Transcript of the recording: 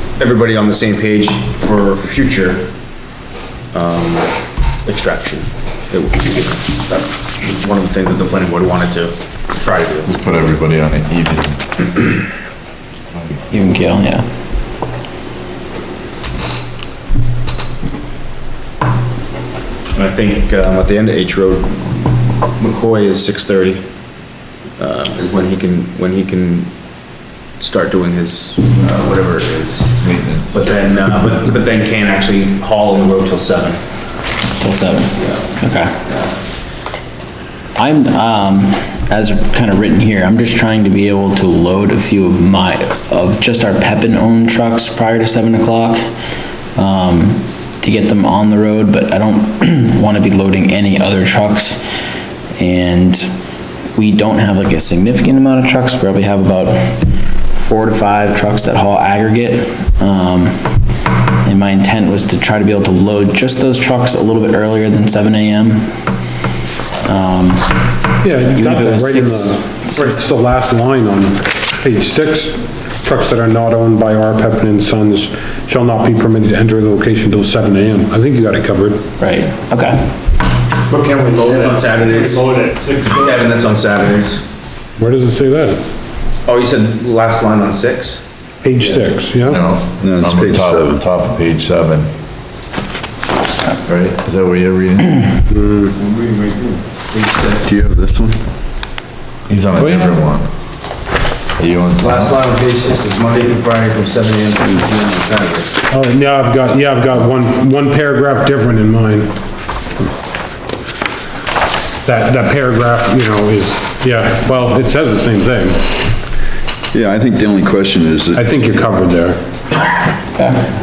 everybody on the same page for future, um, extraction. It would be- that was One of the things that the planning board wanted to try to do. Just put everybody on an even. even keel, yeah. And I think, um, at the end of H Road, McCoy is six thirty, uh, is when he can, when he can start doing his, uh, whatever it is. maintenance. But then, uh, but, but then can actually haul on the road till seven. Till seven. Okay. I'm, um, as kind of written here, I'm just trying to be able to load a few of my, of just our Pepin-owned trucks prior to seven o'clock, um, to get them on the road, but I don't want to be loading any other trucks. And we don't have like a significant amount of trucks, probably have about four to five trucks that haul aggregate. Um, and my intent was to try to be able to load just those trucks a little bit earlier than seven AM. Yeah, you Even got if it that was right in the, uh, six- right, it's the last line on page six. Trucks that are not owned by R. Peppin and Sons shall not be permitted to enter the location till seven AM. I think you got it covered. Right, okay. but, but can we load it? That's on Saturdays. Can we Load it at six. Kevin, that's on Saturdays. Where does it say that? Oh, you said last line on six? Page six, yeah? No. No, it's on the page top- seven. Top of page seven. Right? Is that what you're reading? Do you have this one? He's on a yeah. different one. Are you on? Last line on page six is Monday through Friday from seven AM to eight PM on Saturdays. Oh, yeah, I've got, yeah, I've got one, one paragraph different in mine. That, that paragraph, you know, is, yeah, well, it says the same thing. Yeah, I think the only question is, I that- think you're covered there.